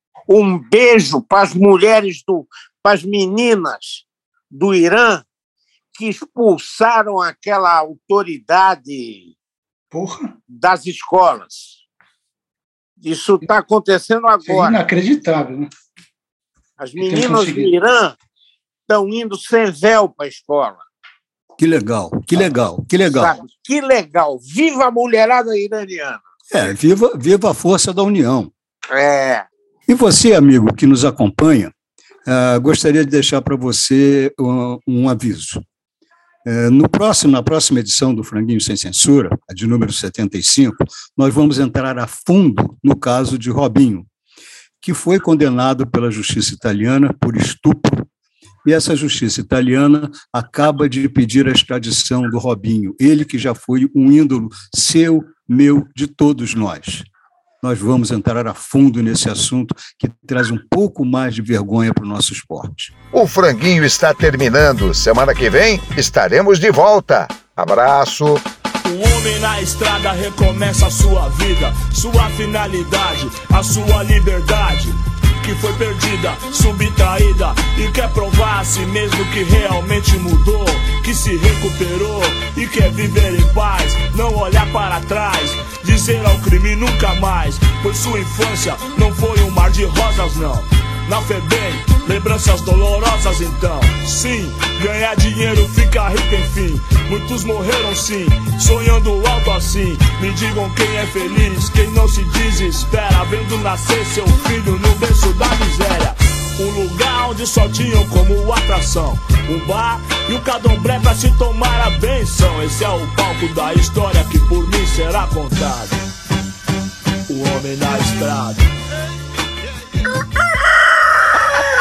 Um beijo para as mulheres do. para as meninas do Irã que expulsaram aquela autoridade Porra. das escolas. Isso está acontecendo agora. É inacreditável, né? As meninas do Irã estão indo sem véu para a escola. Que legal, que legal, que legal. Sabe? Que legal. Viva a mulherada iraniana. É, viva, viva a força da união. É. E você, amigo que nos acompanha, uh, gostaria de deixar para você um, um aviso. É, no próximo, na próxima edição do Franguinho Sem Censura, a de número 75, nós vamos entrar a fundo no caso de Robinho, que foi condenado pela justiça italiana por estupro, e essa justiça italiana acaba de pedir a extradição do Robinho, ele que já foi um ídolo seu, meu, de todos nós nós vamos entrar a fundo nesse assunto que traz um pouco mais de vergonha para o nosso esporte. O franguinho está terminando. Semana que vem estaremos de volta. Abraço. Um homem na estrada recomeça a sua vida, sua finalidade, a sua liberdade que foi perdida, subtraída e quer provar a si mesmo que realmente mudou, que se recuperou e quer viver em paz, não olhar para trás, dizer ao crime nunca mais, pois sua infância não foi um mar de rosas não na FEBEM. Lembranças dolorosas então, sim. Ganhar dinheiro, ficar rico enfim. Muitos morreram sim, sonhando alto assim. Me digam quem é feliz, quem não se desespera. Vendo nascer seu filho no berço da miséria. Um lugar onde só tinham como atração o bar e o cadombré pra se tomar a benção. Esse é o palco da história que por mim será contado. O homem na estrada. Ah,